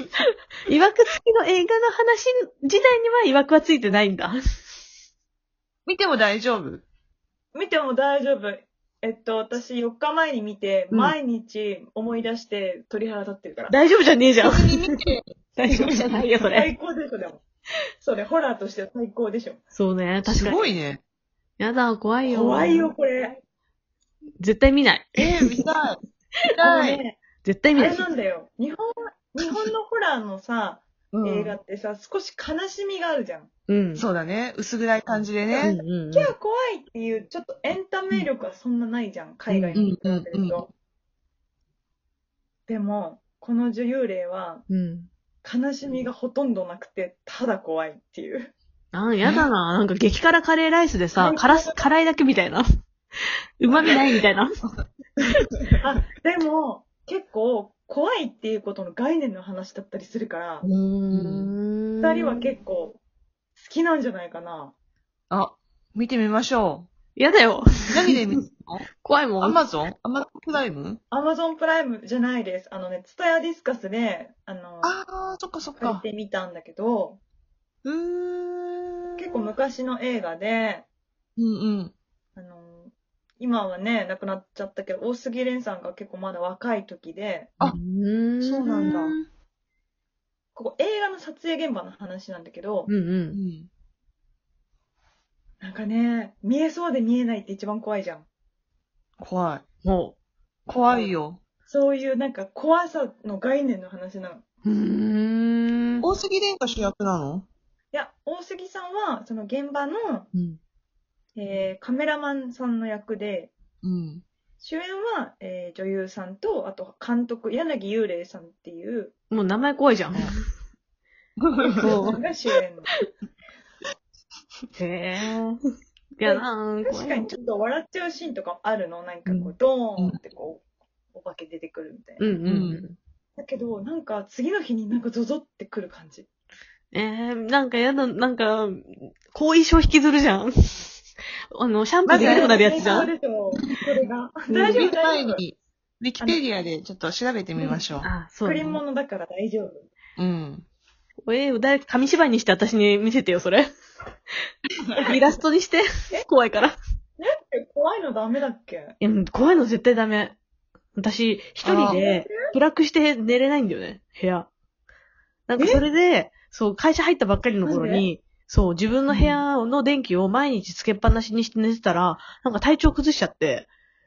いわくつきの映画の話自体には違和感はついてないんだ。見ても大丈夫見ても大丈夫。えっと、私4日前に見て、うん毎日思い出して鳥肌立ってるから。大丈夫じゃねえじゃん。に見て、大丈夫じゃないよ、それ。最高でしょ、でも。それ、ホラーとしては最高でしょ。そうね、確すかに。ごいね。やだ、怖いよ。怖いよ、。これ。絶対見ない。えー、見た い。見あのたい。ね、絶対あ見ないれ。なんだよ。日本、日本のホラーのさ、うん映画ってさ、少し悲しみがあるじゃん。うん。そうだね。薄暗い感じでうね。んうんうんキャー怖いっていう、ちょっとエンタメ力はそんなないじゃん、海外に比べうんうるんうんと。でも、この女優霊は、うん。悲しみがほとんどなくて、ただ怖いっていう。あ、やだな。なんか激辛カレーライスでさう、ん辛す、辛いだけみたいな。 うまみないみたいな。あ、でも、結構、怖いっていうことの概念の話だったりするから、ん二人は結構、好きなんじゃないかな。あ、見てみましょやだよ。う。何で見 る怖いもん。のアマゾンアマゾンプライムアマゾンプライムじゃないです。あのね、ツタヤディスカスで、あの、あー、そっかそっ借りか。てみたんだけど、うーん。結構昔の映画で、うんうん。あの、今はね、亡くなっちゃったけど、大杉蓮さんが結構まだ若い時で、あうんそうなんだうんここ映画の撮影現場の話なんだけど、ううん。ん。なんかね、見えそうで見えないって一番怖いじゃん。怖い。も。怖いよ。そういうなんか怖さの概念の話なの。いううーん。大杉蓮が主役なのや、大杉さんは、その現場の、うん。えーカメラマンさんの役で、 うん。主演は、えー女優さんと、あと監督、柳幽霊さんっていう、もう名前怖いじゃん。さんが主演の。へえ。い やなぁ、確かにちょっと笑っちゃうシーンとかあるのなんかこう、ドーンってこう、お化け出てくるみたいな。うんうん。だけど、なんか次の日になんかゾゾってくる感じ。えー、なんかやだ、なんか、後遺症引きずるじゃん。 あの、シャンプーまずできなくなるやつじゃん。そうでしょそれが。大大丈丈夫、夫大前丈夫。に、ウィキペディアでちょっと調べてみましょう。あ、そ作うだりね。物だから大丈夫。うん。えー、誰か紙芝居にして私に見せてよ、そ れ。イラストにして。怖いから。え、怖いのダメだっけいや、もう怖いの絶対ダメ。私、一人で、ブラックして寝れないんだよね、部屋。なんかそれで、そう、会社入ったばっかりの頃なんに、そう、自分の部屋の電気を毎日つけっぱなしにして寝てたら、なんか体調崩しちゃって、